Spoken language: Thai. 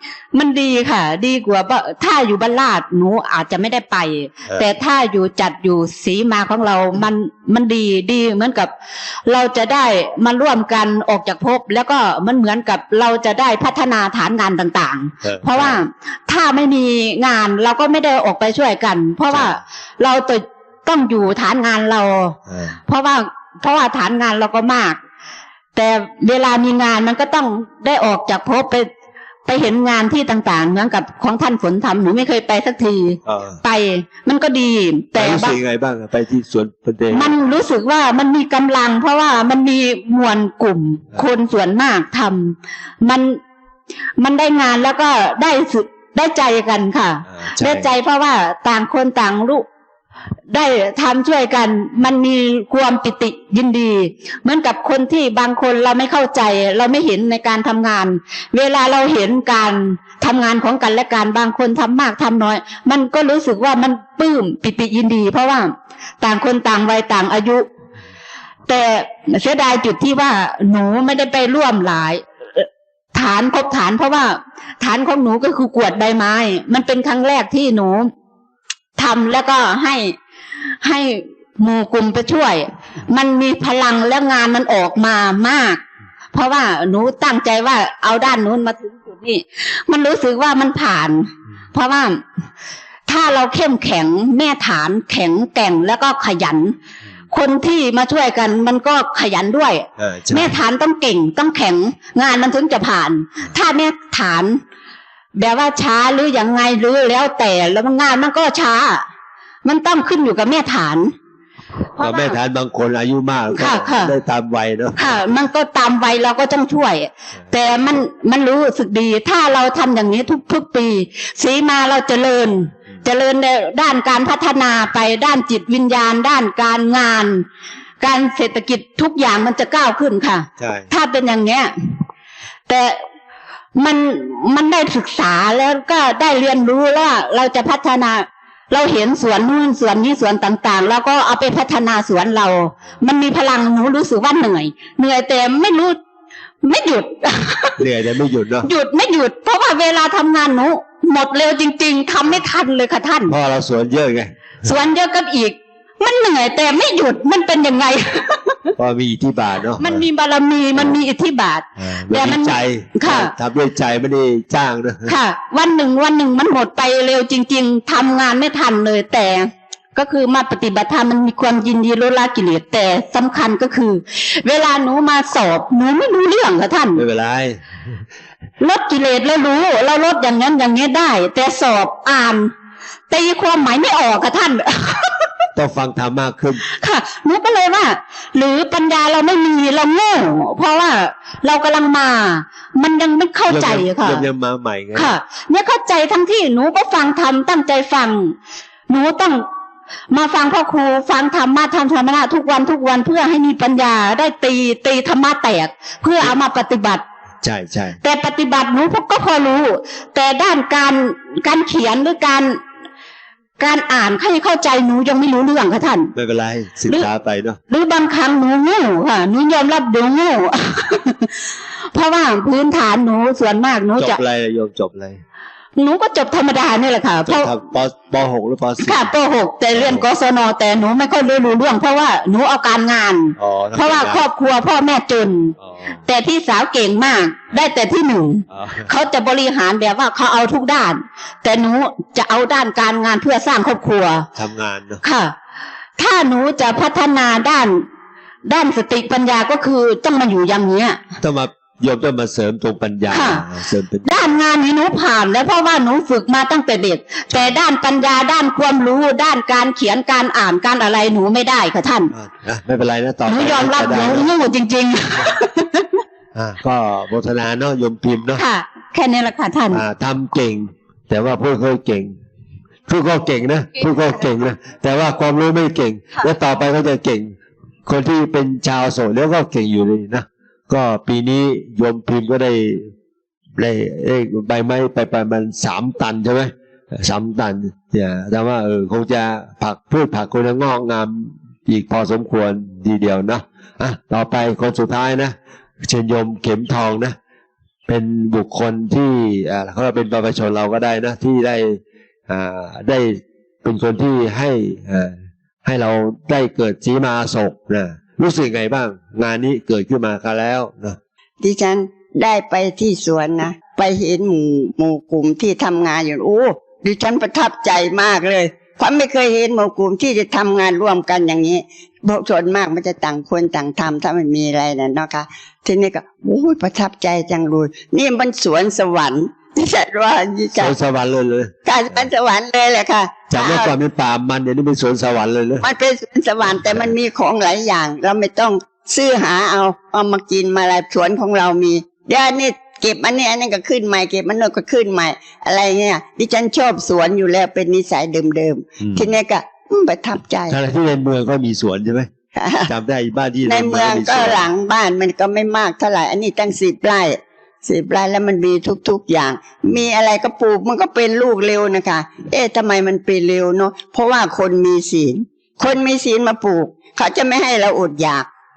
มันดีค่ะ ดีกว่าว่าถ้าอยู่บ้านลาดหนูอาจจะไม่ได้ไปเออแต่ถ้าอยู่จัดอยู่สีมาของเรา มันมันดีดีเหมือนกับ เราจะได้มาร่วมกันออกจากภพแล้วก็มันเหมือนกับเราจะได้พัฒนาฐานงานต่างออๆเพราะว่าถ้าไม่มีงานเราก็ไม่ได้ออกไปช่วยกัน เพราะว่าเราตต้องอยู่ฐานงานเราเออเพราะว่าเพราะว่าฐานงานเราก็มาก แต่เวลามีงานมันก็ต้องได้ออกจากภพไป ไปเห็นงานที่ต่างๆเหมือนกับของท่านฝนทำหนูไม่เคยไปสักทีเออไปมันก็ดี แต่รู้บาสึงกยังไงบ้างอะไปที่สวนพระเดชมันรู้สึกว่ามันมีกำลัง เพราะว่ามันมีมวลกลุ่ม คนส่วนมากทำมันมันได้งานแล้วก็ได้สุดได้ใจกันค่ะอ่าช่ได้ใจเพราะว่าต่างคนต่างรู้ ได้ทำช่วยกัน มันมีความปิติยินดี เหมือนกับคนที่บางคนเราไม่เข้าใจ เราไม่เห็นในการทำงาน เวลาเราเห็นการทำงานของกันและกันบางคนทำมากทำน้อย มันก็รู้สึกว่ามันปลื้มปิติยินดี เพราะว่าต่างคนต่างวัยต่างอายุ แต่เสียดายจุดที่ว่าหนูไม่ได้ไปร่วมหลายฐานครบฐานเพราะว่าฐานของหนูก็คือกวดใบไม้ มันเป็นครั้งแรกที่หนู ทำแล้วก็ให้ให้หมู่กลุ่มไปช่วย มันมีพลังและงานมันออกมามาก เพราะว่าหนูตั้งใจว่าเอาด้านนู้นมาถึงจุดนี้ มันรู้สึกว่ามันผ่าน เพราะว่าถ้าเราเข้มแข็งแม่ฐานแข็งแกร่งแล้วก็ขยัน คนที่มาช่วยกันมันก็ขยันด้วยเออใช่แม่ฐานต้องเก่งต้องแข็งงานมันถึงจะผ่าน ถ้าแม่ฐาน แบบว่าช้าหรือยังไงหรือแล้วแต่แล้วงานมันก็ช้า มันต้องขึ้นอยู่กับแม่ฐานเอาแม่ทานบางคนอายุมากก็ค่ะค่ะได้ตามวัยเนาะค่ะ มันก็ตามวัยเราก็ต้องช่วย แต่มันมันรู้สึกดี ถ้าเราทำอย่างนี้ทุกทุกปีสีมาเราเจริญเจริญในด้านการพัฒนาไปด้านจิตวิญญาณ ด้านการงาน การเศรษฐกิจทุกอย่างมันจะก้าวขึ้นค่ะใช่ถ้าเป็นอย่างเนี้ย แต่ มันมันได้ศึกษาแล้วก็ได้เรียนรู้แล้วว่าเราจะพัฒนาเราเห็นสวนนู่นสวนนี้สวนต่างๆ แล้วก็เอาไปพัฒนาสวนเรา มันมีพลังหนูรู้สึกว่าเหนื่อย เหนื่อยแต่ไม่รู้ ไม่หยุด เหนื่อยแต่ไม่หยุดเนาะหยุดไม่หยุด เพราะว่าเวลาทำงานหนูหมดเร็วจริง ๆทำไม่ทันเลยค่ะท่านเพราะเราสวนเยอะไงสวนเยอะกันอีก มันเหนื่อยแต่ไม่หยุดมันเป็นยังไงเพราะมีอิทธิบาทเนาะมันมีบารมีมันมีอิทธิบาทอ่าแต่มันมีใจค่ะทำด้วยใจไม่ได้จ้างนะค่ะ วันหนึ่งวันหนึ่งมันหมดไปเร็วจริง ๆทำงานไม่ทันเลยแต่ก็คือมาปฏิบัติธรรมมันมีความยินดีลดละกิเลสแต่สำคัญก็คือ เวลาหนูมาสอบหนูไม่รู้เรื่องค่ะท่านไม่เป็นไรลดกิเลสแล้วรู้เราลดอย่างนั้นอย่างนี้ได้ แต่สอบอ่านตีความหมายไม่ออกค่ะท่าน ต้องฟังธรรมมากขึ้น ค่ะหนูก็เลยว่า หรือปัญญาเราไม่มีเราโง่เพราะว่าเรากำลังมา มันยังไม่เข้าใจอะค่ะยังยังมาใหม่ไงค่ะ เนี่ยเข้าใจทั้งที่หนูก็ฟังทำตั้งใจฟัง หนูต้องมาฟังพ่อครูฟังธรรมะทำธรรมะทุกวันทุกวันเพื่อให้มีปัญญาได้ตีตีธรรมะแตก เพื่อเอามาปฏิบัติใช่ใช่แต่ปฏิบัติหนูก็พอรู้ แต่ด้านการการเขียนหรือการ การอ่านให้เข้าใจหนูยังไม่รู้เรื่องค่ะท่าน ไม่เป็นไรศึกษาไปเนาะหรือบางครั้งหนูโง่ค่ะหนูยอมรับหนูโง่เพราะว่าพื้นฐานหนูส่วนมากหนูจจะบอะไรโยมจบอะไร หนูก็จบธรรมดาเนี่ยแหละค่ะจเพบราะทำปปหกหรือปสี่ค่ะป .6 แต่เรียนกศนแต่หนูไม่ค่อยรู้รู้เรื่อง เพราะว่าหนูเอาการงานอ๋อทำเพราะว่าครอบครัวพ่อแม่จนอ๋อแต่พี่สาวเก่งมาก ได้แต่ที่หนึ่งอ๋อเขาจะบริหารแบบว่าเขาเอาทุกด้าน แต่หนูจะเอาด้านการงานเพื่อสร้างครอบครัวทำงานเนาะค่ะ ถ้าหนูจะพัฒนาด้านด้านสติปัญญาก็คือต้องมาอยู่อย่างเนี้ยต้องมา โยมต้องมาเสริมตรงปัญญาค่ะ เสริมเป็นด้านงานนี้หนูผ่านแล้วเพราะว่าหนูฝึกมาตั้งแต่เด็ก แต่ด้านปัญญาด้านความรู้ ด้านการเขียนการอ่านการอะไรหนูไม่ได้ค่ะท่านอะอะไม่เป็นไรนะต่อหนูไปยอมรับหจะนูได้เนอะโงูจริง อะก็โมทนาเนาะโยมพิมพ์เนาะๆ ค่ะ แค่นี้แหละค่ะท่าน อ่าทำเก่ง แต่ว่าพูดก็เก่งพูดก็เก่งนะพูดก็เก่งนะแต่ว่าความรู้ไม่เก่ง แล้วต่อไปก็จะเก่ง คนที่เป็นชาวโสดแล้วก็เก่งอยู่เลยนะ ก็ปีนี้โยมพิมพ์ก็ได้ได้ได้ใบไม้ไปประมาณสามตันใช่ไหมสามตันเนี่ยแต่ว่าเออคงจะผักพืชผักคนงอกงามอีกพอสมควรทีเดียวนะอะต่อไปคนสุดท้ายนะเชิญโยมเข็มทองนะ เป็นบุคคลที่อ่าเขาเรียกเป็นประชาชนเราก็ได้นะ ที่ได้อ่าได้เป็นคนที่ให้อ่าให้เราได้เกิดสีมาศกนะ รู้สึกไงบ้าง งานนี้เกิดขึ้นมากันแล้วนะดิฉันได้ไปที่สวนนะ ไปเห็นหมู่หมู่กลุ่มที่ทำงานอยู่โอ้ดิฉันประทับใจมากเลยเพราะไม่เคยเห็นหมู่กลุ่มที่จะทำงานร่วมกันอย่างนี้พวกส่วนมากมันจะต่างคนต่างทำถ้ามันมีอะไรนะเนาะค่ะทีนี้ก็โอ้ยประทับใจจังเลยนี่มันสวนสวรรค์ ดิฉันว่าดิสฉันวนสวรรค์เลยเลยการสวนสวรรค์เลยแหละค่ะจากเมื่อก่อนเป็นป่ามันเดี๋ยวนี้เป็นสวนสวรรค์เลยเลยมันเป็นสวนสวรรค์แต่มันมีของหลายอย่าง เราไม่ต้องซื้อหาเอาเอามากินมาอะไรสวนของเรามีเดี๋ยวอันนี้เก็บอันนี้อันนี้ก็ขึ้นใหม่เก็บมันโน้นก็ขึ้นใหม่ อะไรเงี้ยดิฉันชอบสวนอยู่แล้วเป็นนิสัยเดิมอืมๆทีนี้ก็อืมประทับใจขณะที่ในเมืองก็มีสวนใช่ไหมจำได้บ้านที่ในเมืองมีก็สวนหลังบ้านมันก็ไม่มากเท่าไหร่ อันนี้ตั้งสิบไร่ สิบไร่แล้วมันมีทุก ๆอย่าง มีอะไรก็ปลูกมันก็เป็นลูกเร็วนะคะ เอ๊ะทำไมมันเป็นเร็วเนาะเพราะว่าคนมีศีล คนมีศีลมาปลูก เขาจะไม่ให้เราอดอยาก